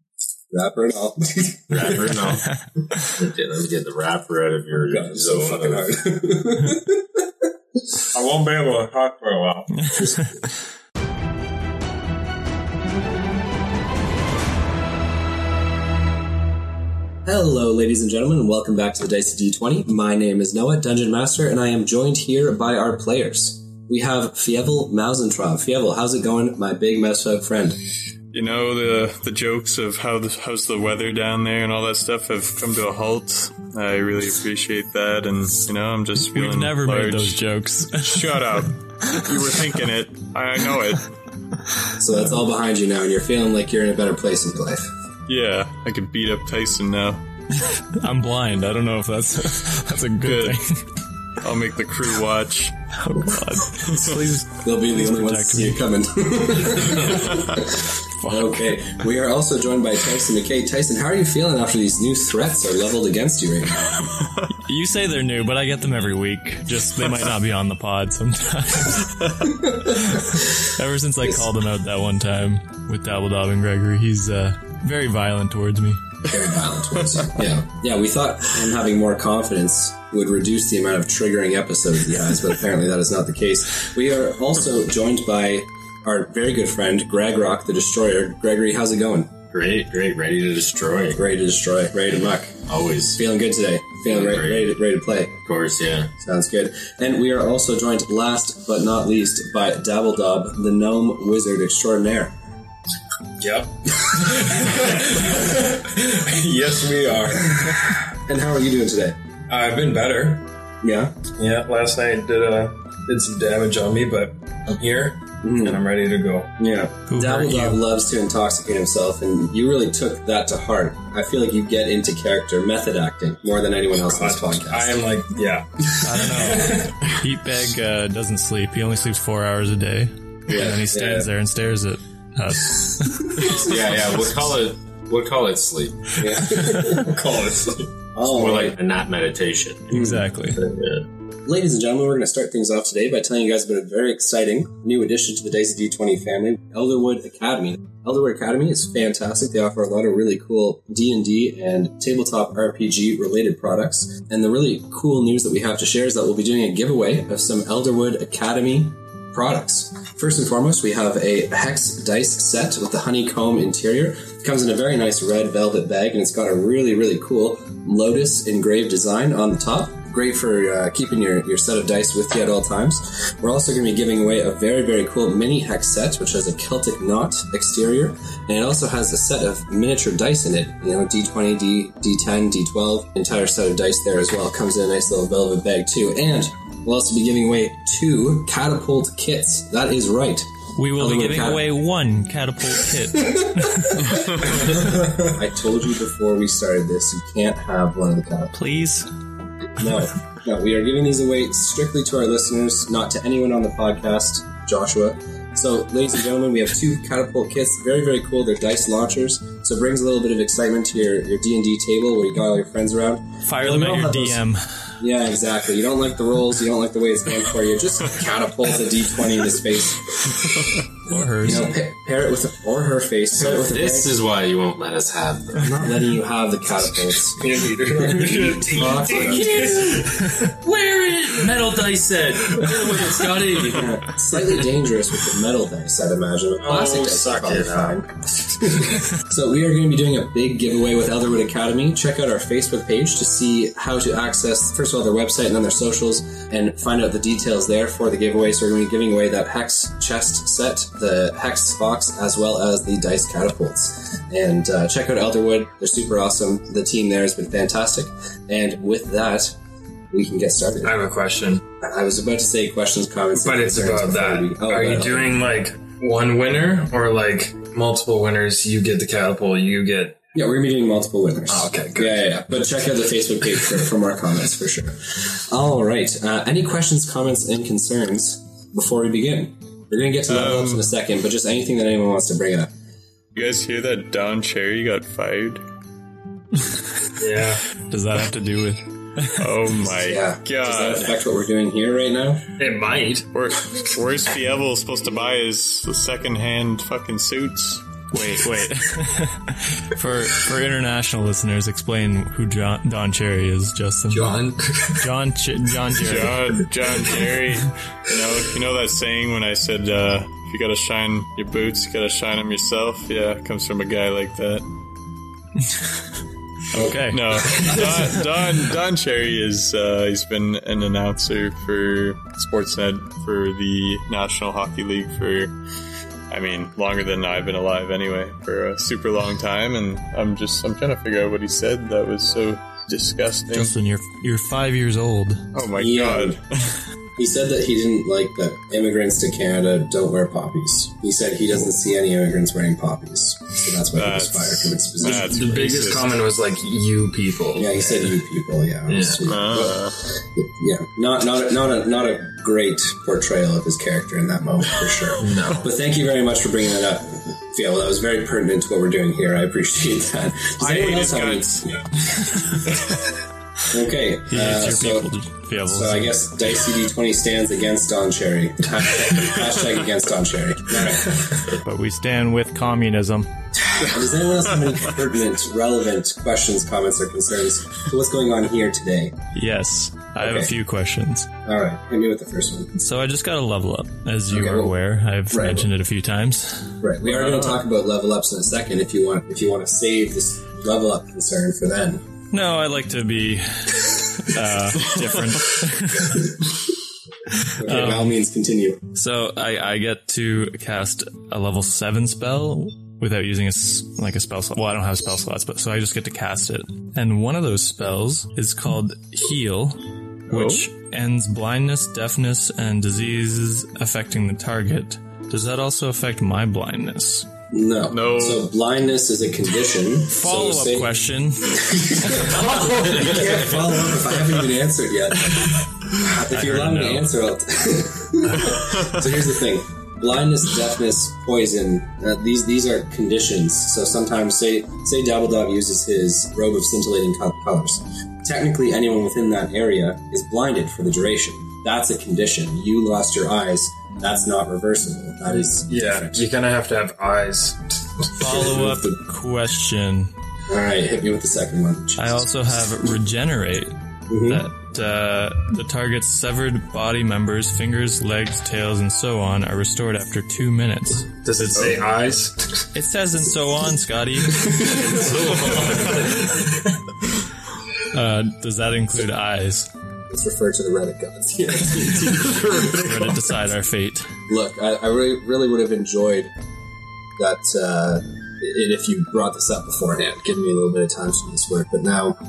Wrapper and all. Wrapper, no. Okay, let me get the wrapper out of your God, it's so zone fucking of- hard. I won't be able to talk for a while. Hello, ladies and gentlemen, and welcome back to the Dicey D20. My name is Noah, Dungeon Master, and I am joined here by our players. We have Fievel Mausentraub. Fievel, how's it going, my big mess up friend? You know the the jokes of how the, how's the weather down there and all that stuff have come to a halt. I really appreciate that, and you know I'm just feeling We've never large. made those jokes. Shut up! you were thinking it. I know it. So that's all behind you now, and you're feeling like you're in a better place in life. Yeah, I could beat up Tyson now. I'm blind. I don't know if that's that's a good, Good. thing. I'll make the crew watch. Oh god. Please They'll be the only ones to protect see me. it coming. okay, we are also joined by Tyson McKay. Tyson, how are you feeling after these new threats are leveled against you right now? You say they're new, but I get them every week. Just they might not be on the pod sometimes. Ever since I called him out that one time with Dabbledob and Gregory, he's uh, very violent towards me. Very violent towards you. Yeah, yeah. We thought him having more confidence would reduce the amount of triggering episodes he has, but apparently that is not the case. We are also joined by our very good friend Greg Rock, the Destroyer. Gregory, how's it going? Great, great, ready to destroy. Ready to destroy, ready to muck. Always, Feeling good today. Feeling re- Great. ready, to, ready to play. of course, yeah. Sounds good. And we are also joined, last but not least, by Dabbledob, the gnome wizard extraordinaire. Yep. yes, we are. And how are you doing today? I've been better. Yeah. Yeah, last night did uh, did some damage on me, but I'm here and I'm ready to go. Mm. Yeah. Who hurt you? Dabbledob loves to intoxicate himself, and you really took that to heart. I feel like you get into character method acting more than anyone else on this podcast. I am like, yeah, I don't know. Heatbag uh, doesn't sleep. He only sleeps four hours a day. and then he stands there and stares at us. Yeah, yeah, we'll call it, we'll call it sleep. call it sleep. Oh, More like a nap meditation. Exactly. Ladies and gentlemen, we're going to start things off today by telling you guys about a very exciting new addition to the Dicey D20 family, Elderwood Academy. Elderwood Academy is fantastic. They offer a lot of really cool D&D and tabletop RPG related products. And the really cool news that we have to share is that we'll be doing a giveaway of some Elderwood Academy products. First and foremost, we have a hex dice set with the honeycomb interior. It comes in a very nice red velvet bag, and it's got a really, really cool lotus engraved design on the top. Great for uh, keeping your, your set of dice with you at all times. We're also going to be giving away a very, very cool mini hex set, which has a Celtic knot exterior, and it also has a set of miniature dice in it. You know, D20, D, D10, D12, entire set of dice there as well. Comes in a nice little velvet bag, too. And We'll also be giving away two catapult kits. That is right. We will be Elderwood giving Academy. away one catapult kit. I told you before we started this, you can't have one of the catapults. Please. No, no, we are giving these away strictly to our listeners, not to anyone on the podcast, Joshua. So, ladies and gentlemen, we have two catapult kits. Very, very cool. They're dice launchers, so it brings a little bit of excitement to your your D and D table where you got all your friends around. Fire Well, them we at all your have those- DM. Yeah, exactly. You don't like the rolls. You don't like the way it's going for you. Just catapult a D twenty in his face. Or hers. You know, pa- pair it with a, or her face. Pair it with a very- This is why you won't let us have them. not letting you have the catapults. Fuck you. Wear it! Metal dice set! Scotty! Yeah, Slightly dangerous with the metal dice, I'd imagine. The plastic Oh, dice is suck probably it up. fine. so we are going to be doing a big giveaway with Elderwood Academy. Check out our Facebook page to see how to access, first of all, their website and then their socials, and find out the details there for the giveaway. So we're going to be giving away that hex chest set, the hex box, as well as the dice catapults. And uh, check out Elderwood; they're super awesome. The team there has been fantastic. And with that, we can get started. I have a question, I was about to say questions, comments, but and it's concerns about before that. we- oh, Are you about- doing like one winner or like multiple winners? You get the catapult. You get Yeah, we're gonna be doing multiple winners. Oh, okay, good. Yeah, yeah, yeah. But check out the Facebook page for, for more comments for sure. All right. Uh, any questions, comments, and concerns before we begin? We're gonna get to level Um, ups in a second, but just anything that anyone wants to bring up. You guys hear that? Don Cherry got fired. yeah. Does that have to do with Oh my Yeah. Does that god. affect what we're doing here right now? It might. Wor- Worst Fievel is supposed to buy is the secondhand fucking suits. Wait, wait. for for international listeners, explain who John, Don Cherry is, Justin. John. John Ch- John Cherry. John, John Jerry. You know, you know that saying when I said, uh, if you gotta shine your boots, you gotta shine them yourself? Yeah, it comes from a guy like that. Okay. No, Don, Don, Don Cherry is, uh, he's been an announcer for Sportsnet for the National Hockey League for, I mean, longer than I've been alive anyway, for a super long time. And I'm just, I'm trying to figure out what he said that was so disgusting. Justin, you're you're five years old. Uh, oh my Yeah. god. uh, He said that he didn't like that immigrants to Canada don't wear poppies. He said he doesn't see any immigrants wearing poppies, so that's why he was fired That's- from his position. that's the biggest racist. comment was like, you people. Yeah, he said you people. Yeah, obviously. Uh, But, yeah. Not not a, not a not a great portrayal of his character in that moment for sure. No. But thank you very much for bringing that up. Yeah, well, that was very pertinent to what we're doing here. I appreciate that. Does I anyone hate else his have any- guts. Okay, He uh, hates so, your people, Fievel. so I guess Dicey D20 stands against Don Cherry. Hashtag, hashtag against Don Cherry. but we stand with communism. Does anyone else have any pertinent, relevant questions, comments, or concerns to what's going on here today? Yes, I have a Okay. few questions. All right, hit me with the first one. So I just got a level up, as you Okay, are well, aware. I've right. mentioned it a few times. Right, we are going to talk about level ups in a second. If you want, if you want to save this level up concern for then. No, I like to be uh, different. Okay, by all means, continue. So I, I get to cast a level seven spell without using a s- like a spell slot. Well, I don't have spell slots, but so I just get to cast it. And one of those spells is called Heal, which ends blindness, deafness, and diseases affecting the target. Does that also affect my blindness? No, No. So blindness is a condition. So Follow up say- question. You can't follow up if I haven't even answered yet. If you allow me to no. answer, I'll. so here's the thing: blindness, deafness, poison. Uh, these these are conditions. So sometimes, say say Dabbledob uses his robe of scintillating colors. Technically, anyone within that area is blinded for the duration. That's a condition. You lost your eyes. That's not reversible. That is Yeah, different. you kind of have to have eyes. Follow up question. All right, hit me with the second one. I also have regenerate. That uh, the target's severed body members, fingers, legs, tails, and so on, are restored after two minutes. Does it say eyes? It says and so on, Scotty. uh, does that include eyes? Let's refer to the Reddit gods here. Or to decide our fate? look, I, I really, really would have enjoyed that uh, it, if you brought this up beforehand, giving me a little bit of time to do this work. But now,